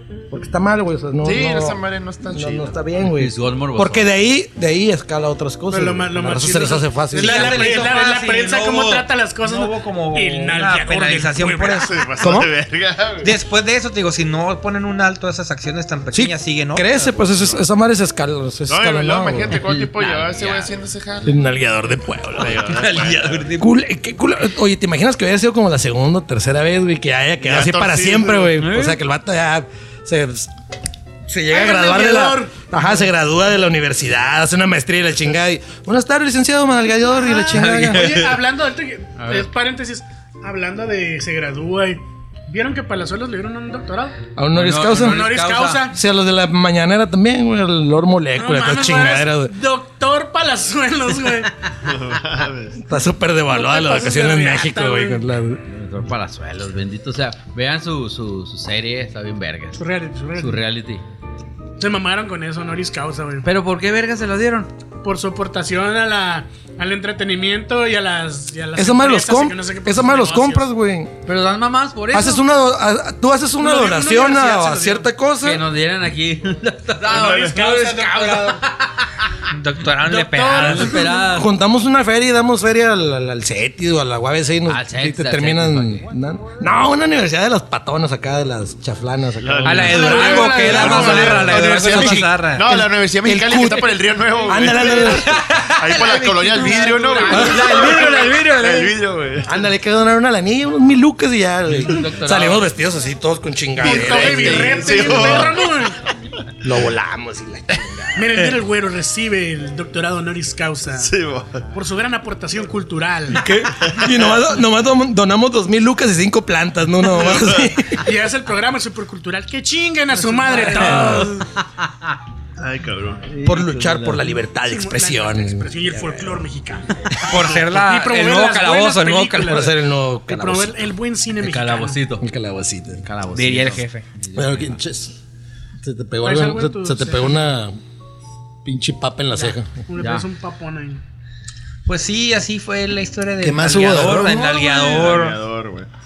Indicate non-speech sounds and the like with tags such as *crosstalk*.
Porque está mal, güey. o sea, no, sí, no, esa madre no está no, chida. *laughs* no está bien, güey. Visual morboso. Porque de ahí, de ahí escala otras cosas. Pero lo güey. más- lo A más raza chido se les es- hace fácil. es la- la- Se le hizo la- la fácil, prensa cómo trata las cosas, No ¿no? hubo como El una nalgador del penalización por cuervo. eso. Sí, pasó ¿Cómo? de verga, güey. Después de eso, te digo, si no ponen un alto a esas acciones tan Sí, pequeñas, siguen *laughs* ¿no? crece, pues eso es- esa madre se escala. Se No, y escala luego imagínate *laughs* cuánto tiempo Nah, llevaba ese güey ya. haciendo ese jale. Un nalgador de pueblo. Ay, güey, güey. Cul- eh, qué culo- Oye, ¿te imaginas que hubiera sido como la segunda o tercera vez, güey? Que haya quedado Ya así para torcido, siempre, güey. ¿Eh? O sea, que el vato ya se, se llega a Háganle graduar de la... mirador. Ajá, se gradúa de la universidad, hace una maestría y la chingada. Y, Buenas tardes, licenciado Malgallador. Y la chingada. Oye, hablando, ahorita que- es paréntesis, hablando de se gradúa y. ¿Vieron que Palazuelos le dieron un doctorado? A honoris No, causa. no, no, Honoris causa. Sí, a los de la mañanera también, güey. El Lord Molecula, No toda mames, chingadera, ahora güey. es Doctor *laughs* Palazuelos, güey. No mames. Está súper devaluada No te la pases de educación en reata, México, güey. güey. con la- Doctor Palazuelos, bendito sea. Vean su, su, su serie, está bien vergas. Su reality, su reality. Su reality. Se mamaron con eso, honoris causa, güey. ¿Pero por qué vergas se lo dieron? Por su aportación a la, al entretenimiento y a las. y a las Esa madre los, empresas y comp que no sé qué, esa madre los negocios. compras, güey. Pero dan mamás por eso. Haces una, do- a- tú haces una Uno de- una donación universidad se a, lo a dio. cierta Que cosa. nos dieran aquí. Doctorado, Honoris honoris causa. *laughs* Doctorado en Doctor, leperal. esperada. Juntamos una feria y damos feria al, al, al CETI o a la UABC y, nos, Al CETI, y te al terminan. CETI, ¿para dando- no, una universidad de las patonas acá, de las chaflanas acá. La- A la de Hola, Durango, hola, que era hola, más hola, zarra, la de Durango era Universidad más Mexi- zarra. No, la Universidad Mexicana que cut- está por el Río Nuevo, güey. Ándale, ándale, ándale. Ahí por la colonia del vidrio, ¿no? güey? la del vidrio, la del *laughs* El vidrio, güey. Ándale, hay que donar una lanilla, unos mil lucas y ya. güey. Doctorado. Salimos vestidos así, todos con chingaderas. Doctor de güey. birrete Sí, y un güey. perro, *laughs* ¿no, güey? Lo volamos y la chingada. Mira, el del güero recibe el doctorado honoris causa Sí, güey. por su gran aportación cultural. ¿Qué? Y nomás, nomás dom- donamos dos mil lucas y cinco plantas, ¿no? Nomás así. Y hace el programa supercultural. ¡Que chinguen a su madre *laughs* todos! Ay, cabrón. Por luchar por la libertad de expresión. Expresión y el folclore mexicano. Por ser la, Y promover el nuevo las calabozo, el buenas nuevo películas. Para calabozo. hacer el nuevo Y calabocito. promover el buen cine El mexicano. calabocito. Un calabocito. Calabocito. Diría el jefe. Pero, pinches, Se te pegó, ¿Traes algo, algo en se, tu se te ceja? pegó una pinche papa en la ceja. Uno Ya. le pones un papón ahí. Pues sí, así fue la historia del ¿Qué más hubo de nalgueador, robo? del nalgueador. Aviador, güey.